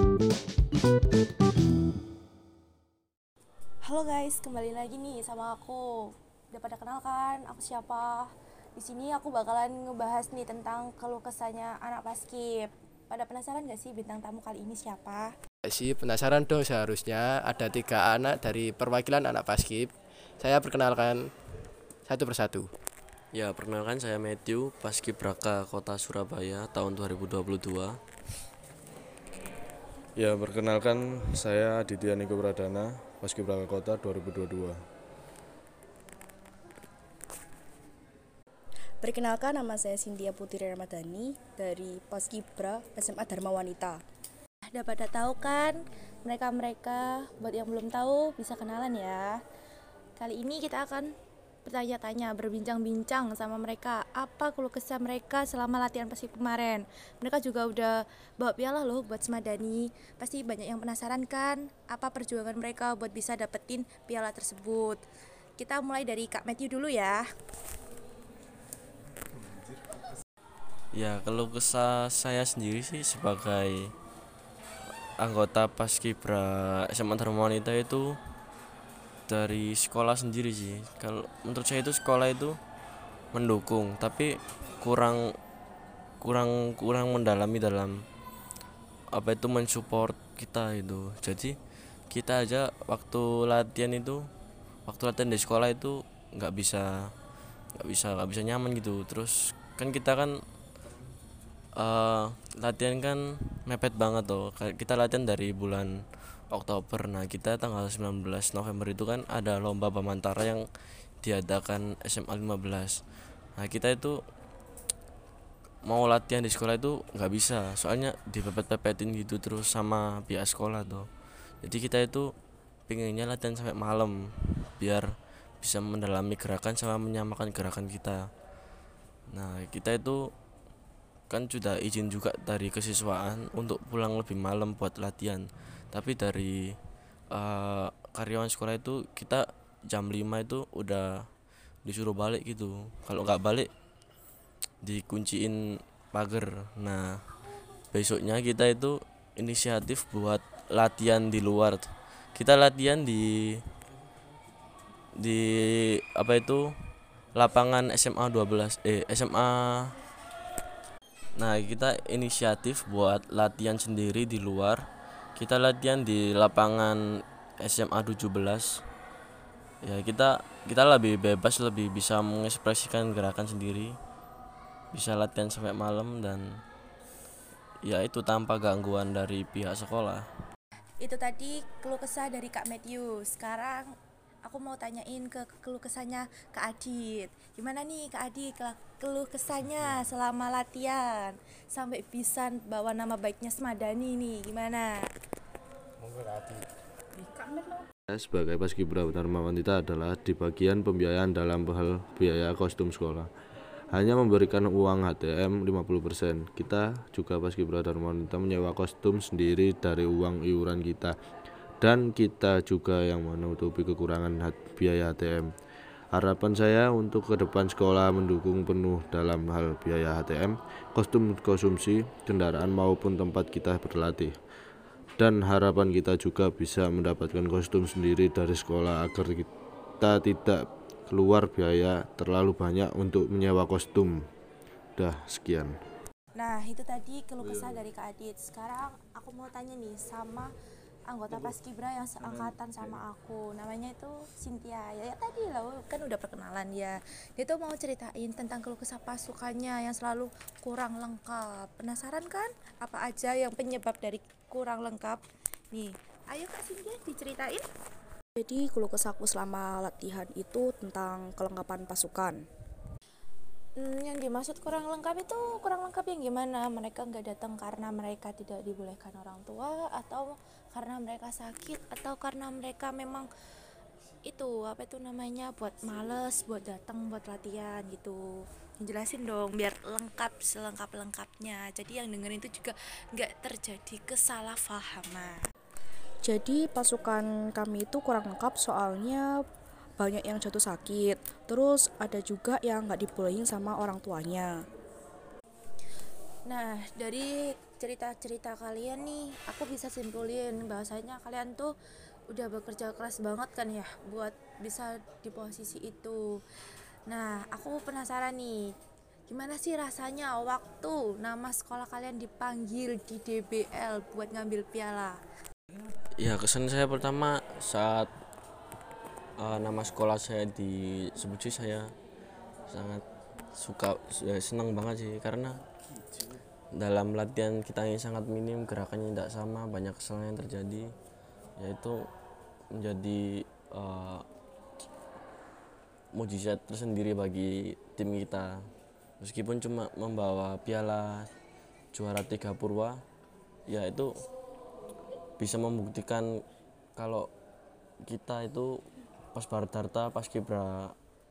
Halo guys, kembali lagi nih sama aku. Udah pada kenal kan? Aku siapa? Di sini aku bakalan ngebahas nih tentang keluh kesahnya anak paskib. Pada penasaran gak sih bintang tamu kali ini siapa? Sih penasaran dong seharusnya ada tiga anak dari perwakilan anak paskib saya perkenalkan satu persatu Ya, perkenalkan saya Matthew, Paskibraka Kota Surabaya tahun 2022. Ya, perkenalkan saya Aditya Niko Pradana, Paskibraka Kota 2022. Perkenalkan nama saya Cynthia Putri Ramadhani dari Paskibra SMA Dharma Wanita. Udah pada tahu kan? Mereka-mereka, buat yang belum tahu bisa kenalan ya. Kali ini kita akan bertanya-tanya, berbincang-bincang sama mereka apa keluh kesah mereka selama latihan paskib kemarin. Mereka juga udah bawa piala loh buat Semadani. Pasti banyak yang penasaran kan apa perjuangan mereka buat bisa dapetin piala tersebut. Kita mulai dari Kak Matthew dulu ya. Ya, kalau kesah saya sendiri sih sebagai anggota Paskibra SMA Dharma itu dari sekolah sendiri sih. Kalau menurut saya itu sekolah itu mendukung, tapi kurang kurang kurang mendalami dalam apa itu mensupport kita itu. Jadi kita aja waktu latihan itu waktu latihan di sekolah itu nggak bisa nggak bisa nggak bisa nyaman gitu terus kan kita kan eh, latihan kan mepet banget tuh. Kita latihan dari bulan Oktober. Nah kita tanggal 19 November itu kan ada lomba Bamantara yang diadakan SMA 15 nah kita itu mau latihan di sekolah itu nggak bisa. Soalnya dipepet-pepetin gitu terus sama pihak sekolah tuh. Jadi kita itu pinginnya latihan sampai malam biar bisa mendalami gerakan sama menyamakan gerakan kita. Nah kita itu kan sudah izin juga dari kesiswaan untuk pulang lebih malam buat latihan. Tapi dari eh, karyawan sekolah itu kita jam 5 itu udah disuruh balik gitu. Kalau nggak balik dikunciin pagar. Nah besoknya kita itu inisiatif buat latihan di luar. Kita latihan di di apa itu? Lapangan SMA 12 eh SMA Nah, kita inisiatif buat latihan sendiri di luar. Kita latihan di lapangan SMA 17. Ya, kita kita lebih bebas, lebih bisa mengekspresikan gerakan sendiri. Bisa latihan sampai malam dan ya itu tanpa gangguan dari pihak sekolah. Itu tadi keluh kesah dari Kak Matthew. Sekarang aku mau tanyain ke keluh kesahnya Kak Adit. Gimana nih Kak Adit keluh kesahnya selama latihan sampai bisa bawa nama baiknya Semadani nih. Gimana? Saya sebagai Paskibra Dharma Wanita adalah di bagian pembiayaan dalam hal biaya kostum sekolah. Hanya memberikan uang HTM 50%. Kita juga Paskibra Dharma Wanita menyewa kostum sendiri dari uang iuran kita. Dan kita juga yang menutupi kekurangan biaya HTM. Harapan saya untuk ke depan sekolah mendukung penuh dalam hal biaya HTM, kostum konsumsi, kendaraan maupun tempat kita berlatih. Dan harapan kita juga bisa mendapatkan kostum sendiri dari sekolah agar kita tidak keluar biaya terlalu banyak untuk menyewa kostum. Dah sekian. Nah, itu tadi keluh kesah dari Kak Adit. Sekarang aku mau tanya nih sama anggota Paskibra yang seangkatan sama aku. Namanya itu Cynthia. Ya, ya tadi lah kan udah perkenalan ya. Dia tuh mau ceritain tentang keluh kesah pasukannya yang selalu kurang lengkap. Penasaran kan? Apa aja yang penyebab dari kurang lengkap? Nih, ayo Kak Cynthia diceritain. Jadi keluh kesahku selama latihan itu tentang kelengkapan pasukan. Hmm, yang dimaksud kurang lengkap itu kurang lengkap yang gimana? Mereka nggak datang karena mereka tidak dibolehkan orang tua atau karena mereka sakit atau karena mereka memang itu apa itu namanya buat males buat datang buat latihan gitu. Jelasin dong biar lengkap selengkap lengkapnya jadi yang dengerin itu juga nggak terjadi kesalahpahaman. Jadi pasukan kami itu kurang lengkap soalnya banyak yang jatuh sakit. Terus ada juga yang nggak dibolehin sama orang tuanya. Nah, dari cerita-cerita kalian nih, aku bisa simpulin bahwasanya kalian tuh udah bekerja keras banget kan ya buat bisa di posisi itu. Nah, aku penasaran nih, gimana sih rasanya waktu nama sekolah kalian dipanggil di DBL buat ngambil piala? Ya kesan saya pertama saat uh, nama sekolah saya disebut sih saya sangat suka ya, senang banget sih karena dalam latihan kita yang sangat minim gerakannya tidak sama banyak kesalahan yang terjadi yaitu menjadi uh, mujizat tersendiri bagi tim kita. Meskipun cuma membawa piala juara tiga purwa ya itu bisa membuktikan kalau kita itu pas Baradarta pas Kibra